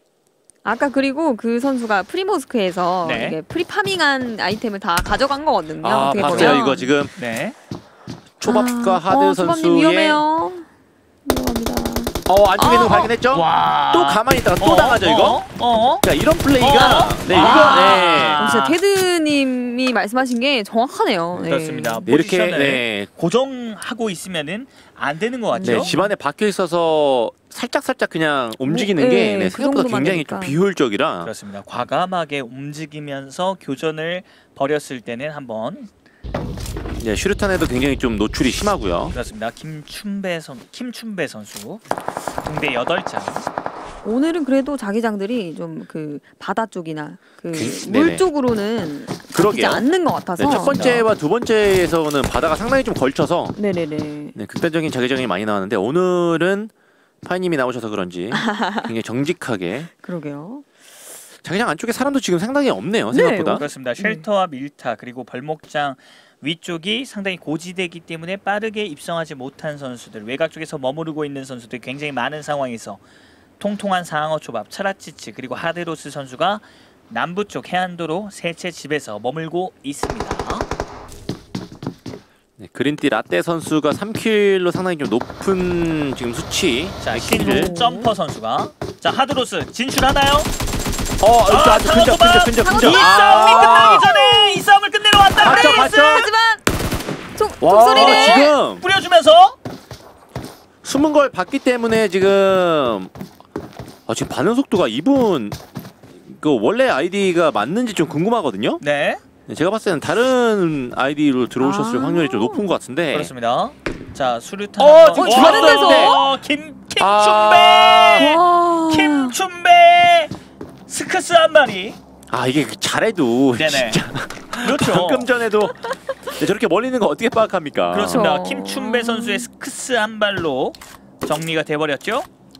아까 그리고 그 선수가 프리모스크에서 네. 이게 프리파밍한 아이템을 다 가져간 거거든요. 아 어떻게 봤어요 보면. 이거 지금 네 초밥과 아, 하드 어, 선수의 초밥님 위험해요. 위험합니다. 어 안쪽에 있는 거 아, 발견했죠? 와. 또 가만히 있다가 또 어, 당하죠 이거? 어? 어? 자 이런 플레이가 어? 네 아. 이거 네. 어, 진짜 테드님이 말씀하신 게 정확하네요. 네. 그렇습니다. 네, 이렇게 네. 고정하고 있으면은 안 되는 것 같죠? 네, 집안에 박혀 있어서 살짝 살짝 그냥 움직이는 네, 게 네, 그 생각보다 정도만 굉장히 되니까. 좀 비효율적이라 그렇습니다. 과감하게 움직이면서 교전을 벌였을 때는 한번 네, 슈르탄에도 굉장히 좀 노출이 심하고요. 그렇습니다. 김춘배 선 김춘배 선수 공대 8장. 오늘은 그래도 자기장들이 좀 그 바다 쪽이나 그 그- 물. 쪽으로는 그러게요. 않는 것 같아서. 네, 첫 번째와 두 번째에서는 바다가 상당히 좀 걸쳐서 네네네. 네, 극단적인 자기장이 많이 나왔는데 오늘은 파이님이 나오셔서 그런지 굉장히 정직하게 그러게요. 자기장 안쪽에 사람도 지금 상당히 없네요 생각보다. 그렇습니다. 쉘터와 밀타 그리고 벌목장 위쪽이 상당히 고지대이기 때문에 빠르게 입성하지 못한 선수들 외곽 쪽에서 머무르고 있는 선수들이 굉장히 많은 상황에서 통통한 상어 초밥 차라치치 그리고 하데로스 선수가 남부 쪽 해안도로 세체 집에서 머물고 있습니다. 네, 그린띠 라떼 선수가 3킬로 상당히 좀 높은 지금 수치. 자 네, 킬을. 점퍼 선수가 자 하드로스 진출하나요? 어, 아, 아주 근접 상어 근접 근접 이 근접. 싸움이 아. 끝나기 전에 이 싸움을 끝내러 왔다 레이스 봤죠? 하지만 총, 와, 총소리를 지금 뿌려주면서 숨은 걸 봤기 때문에 지금 아, 지금 반응 속도가 이분 그 원래 아이디가 맞는지 좀 궁금하거든요. 네 네, 제가 봤을 때는 다른 아이디로 들어오셨을 아. 확률이 좀 높은 것 같은데. 그렇습니다. 자 수류탄 어, 지금 어, 죽었어요. 네. 어, 김 김춘배 아. 와. 김춘배 스크스 한 마리 아 이게 잘해도 네네. 진짜 그렇죠. 방금 전에도 네, 저렇게 멀리 있는 거 어떻게 파악합니까? 그렇습니다. 그렇죠. 김춘배 선수의 스크스 한 발로 정리가 돼버렸죠.